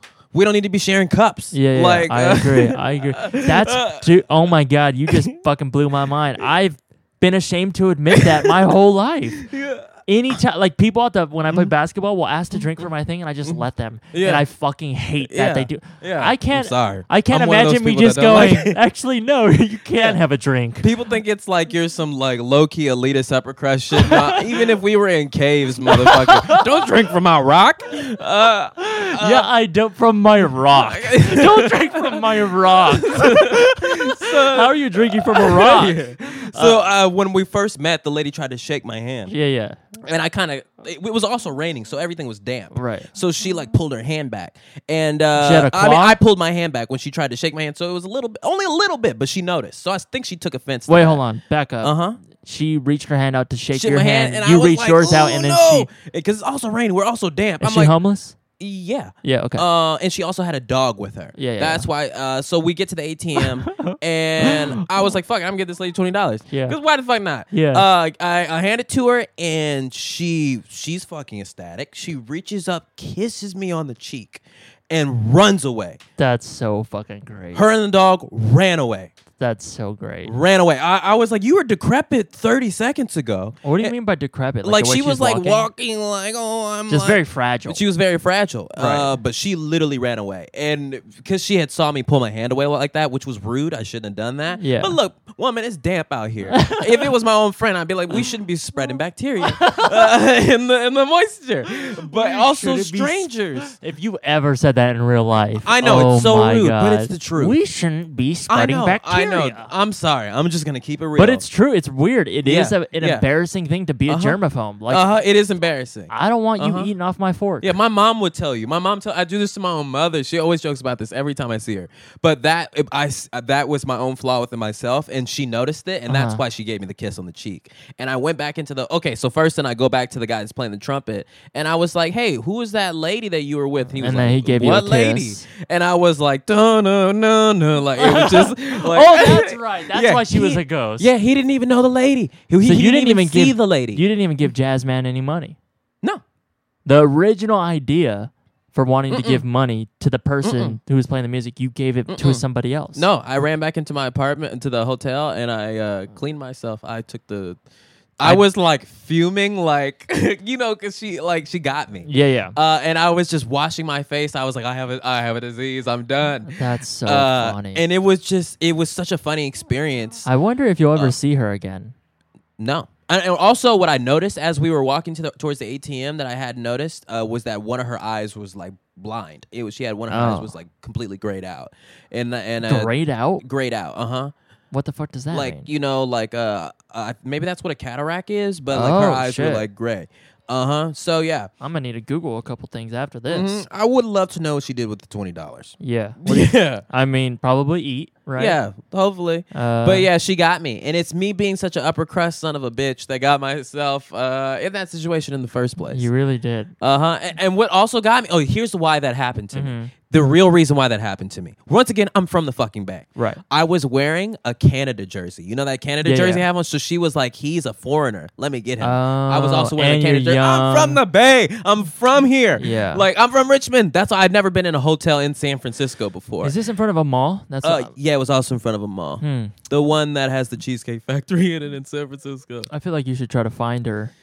we don't need to be sharing cups. Yeah, yeah, like I uh, agree. I agree. That's dude. Oh my god, you just fucking blew my mind. I've been ashamed to admit that my whole life. Any time, like people at the when I play basketball will ask to drink for my thing, and I just let them. Mm-hmm. Yeah. And I fucking hate that Yeah, they do. yeah, I I'm can't. sorry. I can't I'm one of those imagine me people that just don't like going. it. Actually, no, you can't have a drink. People think it's like you're some like low key elitist upper crust shit. Nah, even if we were in caves, motherfucker, don't drink from my rock. Uh, yeah, I don't from my rock. don't drink from my rock. How are you drinking from a rock? Yeah, so uh, when we first met, the lady tried to shake my hand. yeah. and I kind of it, it was also raining, so everything was damp. Right. So she like pulled her hand back, and uh, She had a I mean, claw? I pulled my hand back when she tried to shake my hand, so it was a little, bit, only a little bit, but she noticed. So I think she took offense. Wait, hold on. Back up. Uh huh. She reached her hand out to shake Shake your my hand. hand, and you I was reached like, yours out, "Ooh, and then she. no! because it's also raining. We're also damp. Is I'm she like, homeless? yeah. Yeah. Okay. Uh, and she also had a dog with her. Yeah, yeah, That's why. Uh, so we get to the ATM, and I was like, "Fuck, it, I'm gonna get this lady twenty dollars." Yeah. Because why the fuck not? Yeah. Uh, I, I hand it to her, and she she's fucking ecstatic. She reaches up, kisses me on the cheek, and runs away. That's so fucking great. Her and the dog ran away. That's so great. Ran away. I, I was like, "You were decrepit thirty seconds ago." What do you And- mean by decrepit? eh, Like, the way she she's was like walking? walking, like oh, I'm just like- very fragile. She was very fragile, uh, Right. but she literally ran away, and because she had saw me pull my hand away like that, which was rude. I shouldn't have done that. Yeah. But look, woman, it's damp out here. if it was my own friend, I'd be like, we shouldn't be spreading bacteria uh, in the in the moisture, but also shouldn't be sp- strangers. if you ever said that in real life, I know, it's oh so my rude, but it's God. the truth. We shouldn't be I spreading know. bacteria. I know. I'm sorry. I'm just gonna keep it real. But it's true. It's weird. It is Yeah, a, an yeah. Uh-huh. embarrassing thing to be a germaphobe. Like uh huh. It is embarrassing. I don't want you eating off my fork. Uh-huh. Yeah, my mom would tell you. My mom tell I do this to my own mother. She always jokes about this every time I see her. But that if I s- uh, that was my own flaw within myself, and she noticed it, and that's Uh-huh. why she gave me the kiss on the cheek. And I went back into the okay. So first, then I go back to the guy that's playing the trumpet, and I was like, "Hey, who was that lady that you were with?" And he was And like, then he gave you a "What lady?" kiss. And I was like, "No, no, no, no!" Like it was just. Like, Oh, that's right. That's why she was he- a ghost. Yeah, he didn't even know the lady. He, he- So he you didn't, even see give the lady. You didn't even give Jazzman any money. no. The original idea for wanting to give money to the person who was playing the music, you gave it to somebody else. No, I ran back into my apartment, into the hotel, and I uh, cleaned myself. I took the. I, was like fuming, like you know, cause she like she got me. Yeah, yeah. Uh, and I was just washing my face. I was like, I have a, I have a disease. I'm done. That's so uh, funny. And it was just, it was such a funny experience. I wonder if you'll uh, ever see her again. No. And and also, what I noticed as we were walking to the, towards the ATM that I had noticed uh, was that one of her eyes was like blind. It was she had one of her eyes Oh. was like completely grayed out, and and uh, Grayed out? grayed out. Uh huh. What the fuck does that like mean? you know like uh, uh maybe that's what a cataract is but like her Oh, eyes were shit. like gray uh-huh so yeah I'm gonna need to Google a couple things after this. Mhm. i would love to know what she did with the $20 Yeah. What do you- yeah I mean, probably eat, right? yeah hopefully Uh, but yeah she got me and it's me being such an upper crust son of a bitch that got myself uh in that situation in the first place You really did. Uh huh. And, and what also got me? Oh, here's why that happened to Mm-hmm. me. The real reason why that happened to me. Once again, I'm from the fucking back. Right. I was wearing a Canada jersey. You know that Canada Yeah, jersey yeah. I have on. So she was like, "He's a foreigner. Let me get him." I was Oh, also wearing a and Canada you're jersey. I'm from young. the Bay. I'm from here. Yeah. Like I'm from Richmond. That's why I'd never been in a hotel in San Francisco before. Is Hmm. this in front of a mall? That's uh, what- yeah, it was also in front of a mall. The one that has the Cheesecake Factory in it in San Francisco. I feel like you should try to find her.